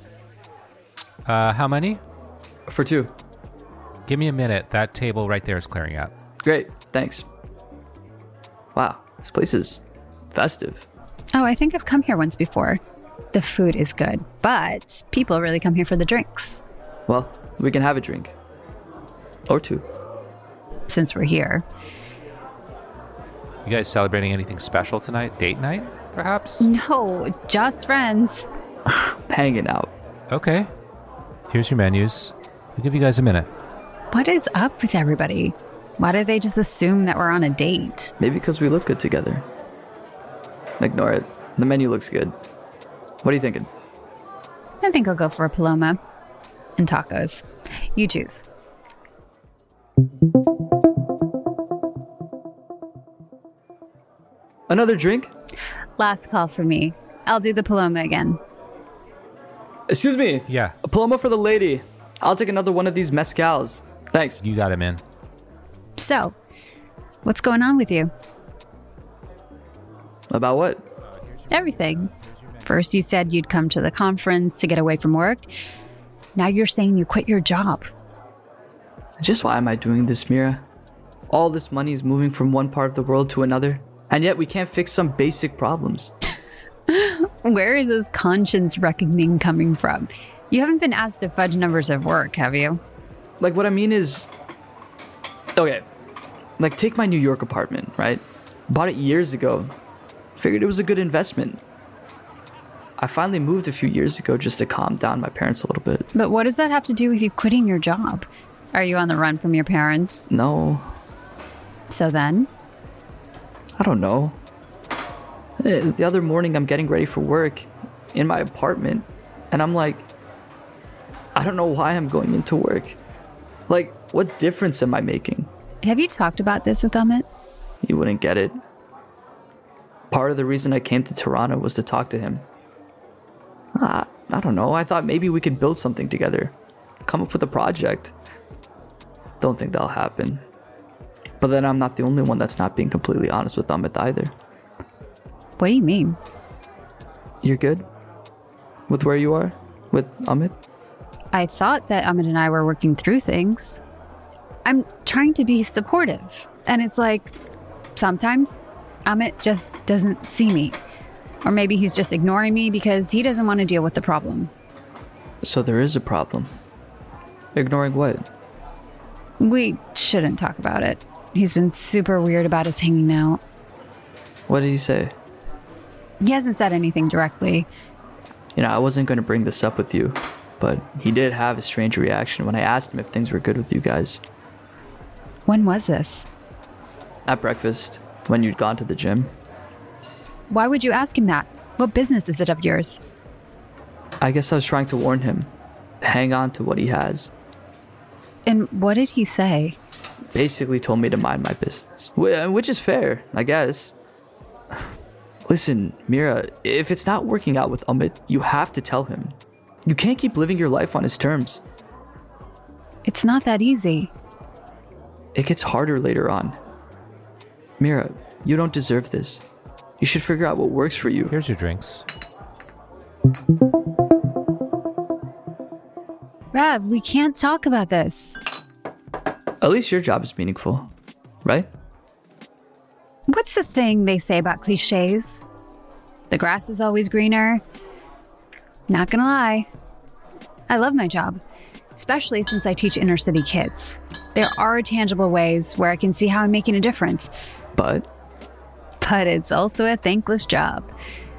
Uh, how many? For two. Give me a minute. That table right there is clearing up. Great, thanks. Wow, this place is festive. Oh, I think I've come here once before. The food is good, but people really come here for the drinks Well, we can have a drink. Or two. since we're here. You guys celebrating anything special tonight? Date night, perhaps? No, just friends. Hanging out. Okay. Here's your menus. I'll give you guys a minute. What is up with everybody? Why do they just assume that we're on a date? Maybe because we look good together. Ignore it. The menu looks good. What are you thinking? I think I'll go for a Paloma and tacos. You choose. Another drink? Last call for me. I'll do the Paloma again. Excuse me. Yeah. A Paloma for the lady. I'll take another one of these mezcals. Thanks. You got him in. So, what's going on with you? About what? Everything. First, you said you'd come to the conference to get away from work. Now you're saying you quit your job. Just why am I doing this, Mira? All this money is moving from one part of the world to another, and yet we can't fix some basic problems. Where is this conscience reckoning coming from? You haven't been asked to fudge numbers at work, have you? Like, what I mean is. Okay. Like, take my New York apartment, right? Bought it years ago. Figured it was a good investment. I finally moved a few years ago just to calm down my parents a little bit. But what does that have to do with you quitting your job? Are you on the run from your parents? No, So then, I don't know. Eh, The other morning, I'm getting ready for work in my apartment, and I'm like, I don't know why I'm going into work. Like, what difference am I making? Have you talked about this with Amit? You wouldn't get it. Part of the reason I came to Toronto was to talk to him. Ah, I don't know. I thought maybe we could build something together, come up with a project. Don't think that'll happen. But then I'm not the only one that's not being completely honest with Amit either. What do you mean? You're good? With where you are? With Amit? I thought that Amit and I were working through things. I'm trying to be supportive. And it's like sometimes Amit just doesn't see me. Or maybe he's just ignoring me because he doesn't want to deal with the problem. So there is a problem. Ignoring what? We shouldn't talk about it. He's been super weird about us hanging out. What did he say? He hasn't said anything directly. You know, I wasn't going to bring this up with you, but he did have a strange reaction when I asked him if things were good with you guys. When was this? At breakfast, when you'd gone to the gym, Why would you ask him that? What business is it of yours? I guess I was trying to warn him to hang on to what he has. And what did he say? Basically, told me to mind my business, Wh- uh, which is fair, I guess. Listen, Mira, if it's not working out with Amit, you have to tell him. You can't keep living your life on his terms. It's not that easy. It gets harder later on. Mira, you don't deserve this. You should figure out what works for you. Here's your drinks. Rev, we can't talk about this. At least your job is meaningful, right? What's the thing they say about cliches? The grass is always greener. Not gonna lie, I love my job, especially since I teach inner city kids. There are tangible ways where I can see how I'm making a difference, But but it's also a thankless job.